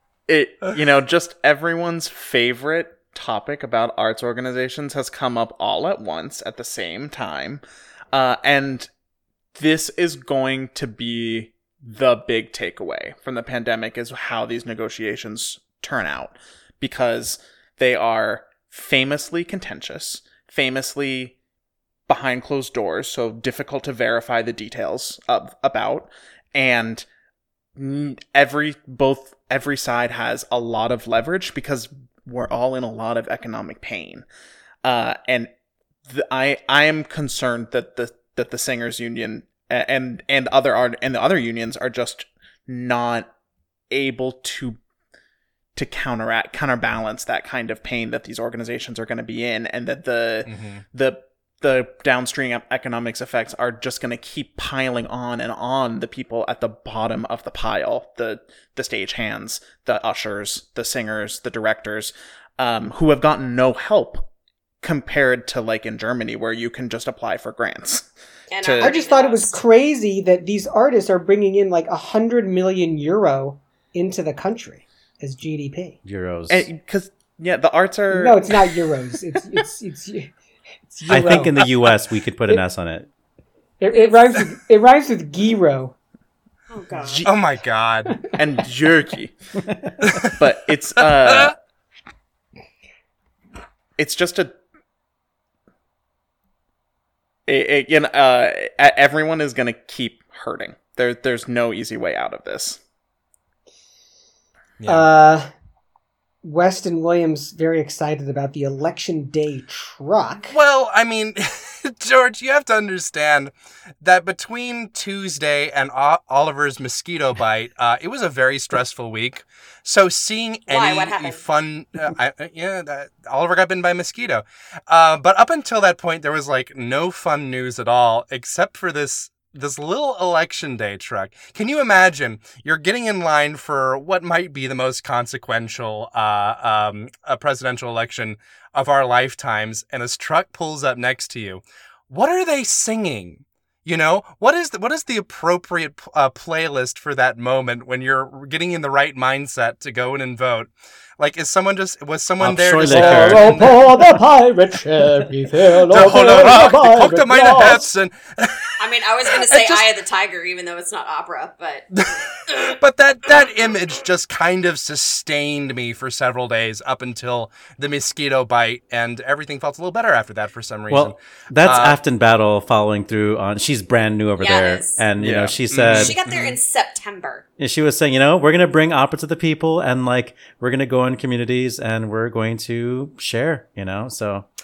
It, you know, just everyone's favorite topic about arts organizations has come up all at once at the same time. Uh, and this is going to be the big takeaway from the pandemic is how these negotiations turn out because they are famously contentious, famously behind closed doors, so difficult to verify the details of about, and every both every side has a lot of leverage because we're all in a lot of economic pain, uh, and th- I I am concerned that the that the singers union and and other art and the other unions are just not able to to counteract counterbalance that kind of pain that these organizations are going to be in and that the Mhm. the the downstream economics effects are just going to keep piling on and on the people at the bottom of the pile the the stage hands the ushers the singers the directors um, who have gotten no help compared to like in germany where you can just apply for grants To- I just thought it was crazy that these artists are bringing in like a hundred million euro into the country as GDP. Euros. because yeah the arts are No, it's not euros. It's it's it's. it's I think in the U.S. we could put an S on it. it, it rhymes with it rhymes with gyro. Oh god. G- Oh my god. and jerky. but it's uh it's just a it, it, you know, uh, everyone is going to keep hurting. There, there's no easy way out of this. Yeah. Uh, Weston Williams very excited about the election day truck. Well, I mean, George, you have to understand that between Tuesday and O- Oliver's mosquito bite, uh, it was a very stressful week. So seeing any What happened? fun, uh, I, uh, yeah, that, Oliver got bitten by a mosquito. Uh, but up until that point, there was like no fun news at all, except for this this little election day truck. Can you imagine? You're getting in line for what might be the most consequential uh, um, a presidential election of our lifetimes, and this truck pulls up next to you. What are they singing? You know, what is the, what is the appropriate uh, playlist for that moment when you're getting in the right mindset to go in and vote? Like, is someone just was someone Up there short just liquor. Sail upon the pirate ship, he sailed to hold over the to cook the pirate minor lost. hats, and I mean, I was gonna say just- Eye of the Tiger, even though it's not opera, but but that that image just kind of sustained me for several days up until the mosquito bite, and everything felt a little better after that for some reason. Well, that's Uh, Afton Battle following through on. She's brand new over Yeah, it there, is. and you Yeah. know she said she got there in September. And she was saying, you know, we're going to bring opera to the people and like we're going to go in communities and we're going to share, you know? So